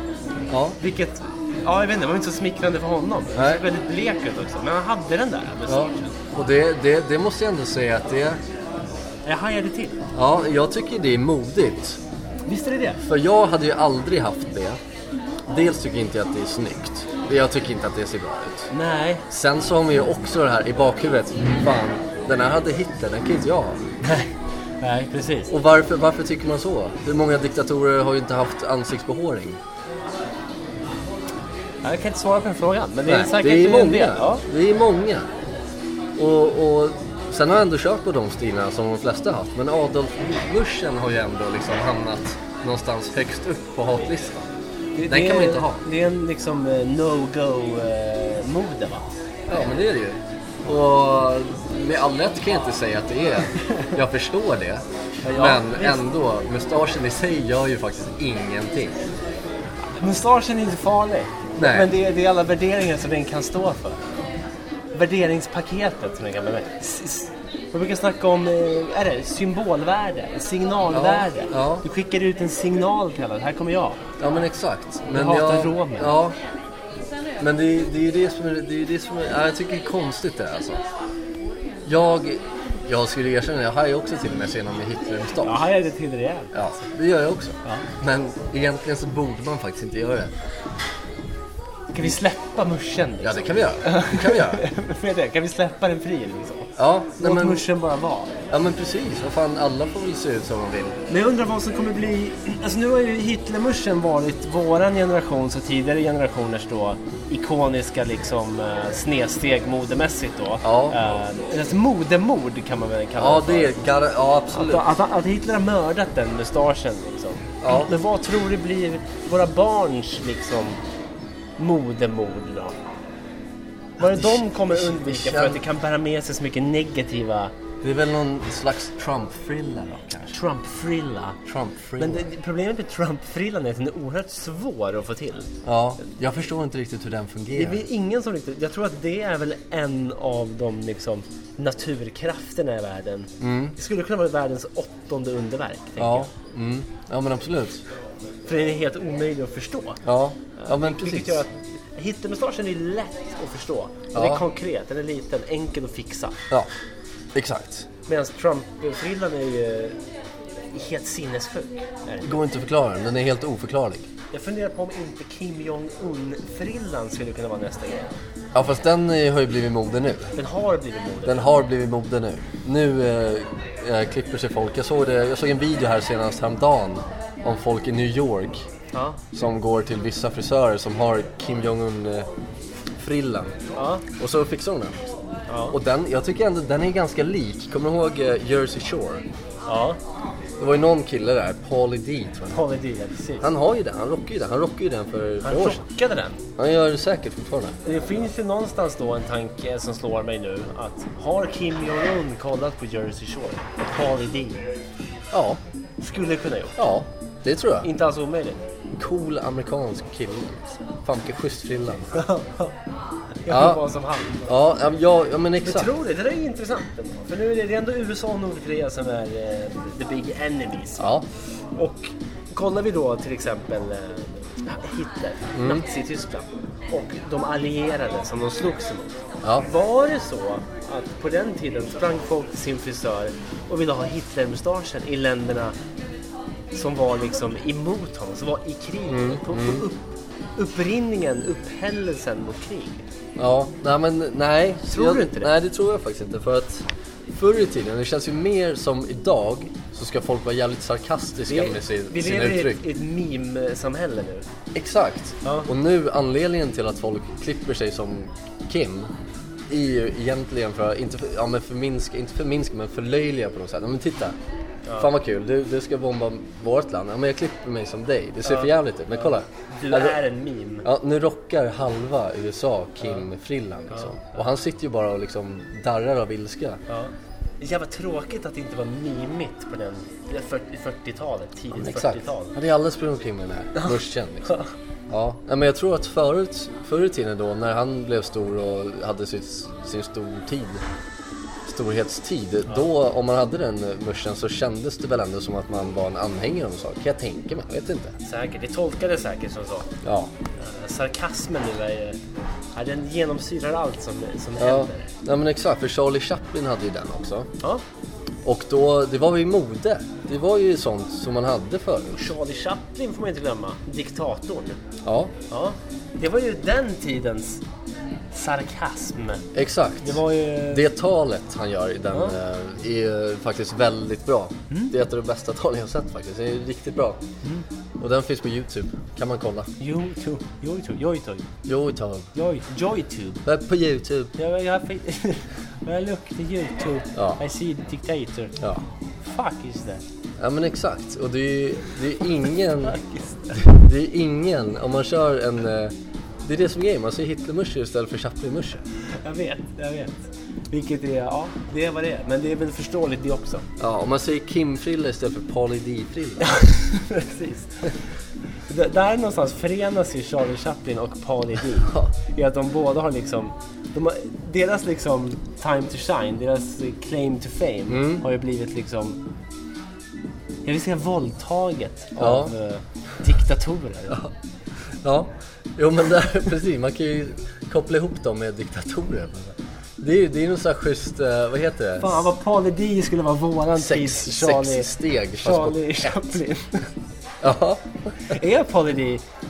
Ja. Vilket, ja jag vet inte, det var inte så smickrande för honom. Han Nej. såg väldigt blek ut också. Men han hade den där alltså. ja. mustaschen. Och det, det, det måste jag ändå säga att det... Jag hajade till. Ja, jag tycker det är modigt. Visst är det det? För jag hade ju aldrig haft det. Dels tycker inte jag att det är snyggt. Jag tycker inte att det ser bra ut. Nej. Sen så har man ju också det här i bakhuvudet. Fan, den här hade Hitler, den kan inte jag ha. Nej, Nej precis. Och varför, varför tycker man så? Hur många diktatorer har ju inte haft ansiktsbehåring? Jag kan inte svara på den frågan. Men det är Nej, säkert det är en många. del. Ja. Det är många. Och, och sen har jag ändå kört på de stilarna som de flesta har haft. Men Adolf Hitlerschen har ju ändå liksom hamnat någonstans högst upp på hatlistan. Det, Den det kan man är- inte ha. Det är en liksom eh, no-go-mode va? Ja, men det är det ju. Och med all rätt kan jag inte säga att det är. Jag förstår det. Ja, men visst. ändå, mustaschen i sig gör ju faktiskt ingenting. Mustaschen är inte farlig. Nej. Men det är, det är alla värderingar som den kan stå för. Värderingspaketet som den kan med. Man brukar snacka om eh, är det, symbolvärde, signalvärde. Ja, ja. Du skickar ut en signal till alla, här kommer jag. Ja, men exakt. Men hatar romer. Ja. Men det, är- det är ju det som är... Det är ju det som är ja, jag tycker det är konstigt det här, alltså. Jag, jag skulle erkänna, jag hajar också till mig senare med Hitler-mustasch. Ja, här är det till rejält. Ja, det gör jag också. Men egentligen så borde man faktiskt inte göra det. Kan vi släppa muschen? Ja, Liksom? det kan vi göra. Det kan vi göra. Med det, kan vi släppa den fri? Liksom? Ja, nej, Låt men, muschen bara vara. ja, men precis. Vad fan, alla får väl se ut som de vill. Men jag undrar vad som kommer bli... Alltså nu har ju Hitlermuschen varit våran generations och tidigare generationers då ikoniska liksom eh, snedsteg modemässigt då. Ja. Eh, alltså modemord kan man väl kalla Ja, för. det är gar- ja, absolut. Att, att, att Hitler har mördat den mustaschen liksom. Ja. Men vad tror du blir våra barns liksom modemord då? Vad är det det- de kommer det- undvika det för att kän- det kan bära med sig så mycket negativa Det är väl någon slags Trump-frilla då kanske? Trump-frilla. Trump-frilla. Men det, problemet med Trump-frillan är att den är oerhört svår att få till. Ja, jag förstår inte riktigt hur den Det är fungerar. väl ingen som riktigt... Jag tror att det är väl en av de liksom, naturkrafterna i världen. Det skulle kunna vara världens åttonde underverk. tänker Mm. Ja, mm. ja men absolut. jag. För den är helt omöjlig att förstå. Ja, ja men precis. Vilket gör att hittemustaschen är lätt att förstå. Den Ja. är konkret, den är liten, enkel att fixa. Ja, exakt. Medan Trump-frillan är ju helt sinnessjuk. Är den. Det går inte att förklara den, den är helt oförklarlig. Jag funderar på om inte Kim Jong-Un-frillan skulle kunna vara nästa grej. Ja fast den eh, har ju blivit mode nu. Den har blivit mode. Den har blivit mode nu. Nu eh, eh, klipper sig folk. Jag såg, det, jag såg en video här senast häromdagen om folk i New York Ja. som går till vissa frisörer som har Kim Jong-Un-frillan. Ja. Och så fixar hon den. Ja. Och den, jag tycker ändå den är ganska lik. Kommer du ihåg eh, Jersey Shore? ja. Det var ju någon kille där, Paulie D tror jag. Paul Edin, precis. Han har ju den, han rockar ju den. Han rockar ju den för Han några år sedan. chockade den. Han gör det säkert fortfarande. Det finns ju någonstans då en tanke som slår mig nu att har Kim Jong-Un kollat på Jersey Shore och Paul Edin Ja, skulle kunna gjort. ja. Det tror jag. Inte alls omöjligt. Cool amerikansk kille. Fan vilken schysst frilla. Jag Ja. vill vara som han. Ja, ja, ja, ja men Jag exakt. tror det, det där är intressant. ändå. För nu är det- det är ändå USA och Nordkorea som är eh, the big enemies. Ja, Och kollar vi då till exempel eh, Hitler, Nazityskland och de allierade som de slogs emot. ja. Var det så att på den tiden sprang folk till sin frisör och ville ha Hitlermustaschen i länderna som var liksom emot honom, som var i krig? Mm, på, på upp, upprinningen, upphällelsen mot krig. Ja, nej men nej. Tror jag, du inte det? Nej, det tror jag faktiskt inte. För att förr i tiden, det känns ju mer som idag, så ska folk vara jävligt sarkastiska med sin, vi sina lever i uttryck. ett, ett meme-samhälle nu. Exakt. Ja. Och nu anledningen till att folk klipper sig som Kim är ju egentligen för att, inte för, ja, men förminska, inte förminska men förlöjliga på något sätt. Ja, Men titta, fan vad kul, du, du ska bomba vårt land. Ja, men jag klipper mig som dig, det ser för jävligt ut. Men kolla. Alltså- Du Ja, det- är en meme. Ja, nu rockar halva USA Kim-frillan liksom. Och han sitter ju bara och liksom darrar av ilska. Ja. Det är jävla tråkigt att det inte var mimigt på den det är 40 40-talet, Men tidigt Exakt. 40-tal. Ja, det är alla sprungit omkring med den här börsen liksom. Ja, nej, men jag tror att förut, förr i tiden då när han blev stor och hade sitt, sin stor tid, storhetstid, då om man hade den börsen så kändes det väl ändå som att man var en anhängare av en sak. Kan jag tänka mig, jag vet inte. Säkert, det tolkades säkert som så. Ja, Sarkasmen nu är ju... Ja, den genomsyrar allt som, som ja. händer. Nej, men exakt, för Charlie Chaplin hade ju den också. Ja. Och då, det var ju mode. Det var ju sånt som man hade förut. Charlie Chaplin får man inte glömma. Diktatorn. Ja, Ja. Det var ju den tidens sarkasm. exakt. Det var ju... Det talet han gör i den Ja. Mm. eh, är ju faktiskt väldigt bra. Det är ett av de bästa talen jag har sett faktiskt. Det är riktigt bra. Och den finns på Youtube. Kan man kolla. Youtube, Youtube, Youtube, Youtube. Youtube, Youtube. Det är på Youtube. Jag, jag, fick- jag look to Youtube. Ja. I see dictator. Ja. Fuck is that? Ja men exakt. Och det är ju det är ingen... det är ingen... Om man kör en... eh, Det är det som är grejen. Man säger Hitlermusche istället för Chaplin-musche. Jag vet, jag vet. Vilket är, ja, det är vad det är. Men det är väl förståeligt det också. Ja, och man säger Kim-frilla istället för Pauli D-frilla. Precis. D- där någonstans förenas ju Charlie Chaplin och Paul Edin. Ja. I att de båda har liksom, de har, deras liksom time to shine, deras eh, claim to fame Mm. har ju blivit liksom, jag vill säga våldtaget Ja. av eh, diktatorer. Ja, jo men där, precis. Man kan ju koppla ihop dem med diktatorer. Det är ju det är någon sån här schysst, eh, vad heter det? Fan vad Paul Edin skulle vara våran sex, tids Charlie, sex steg fast på... Charlie Chaplin. Ja, Är Paul Edin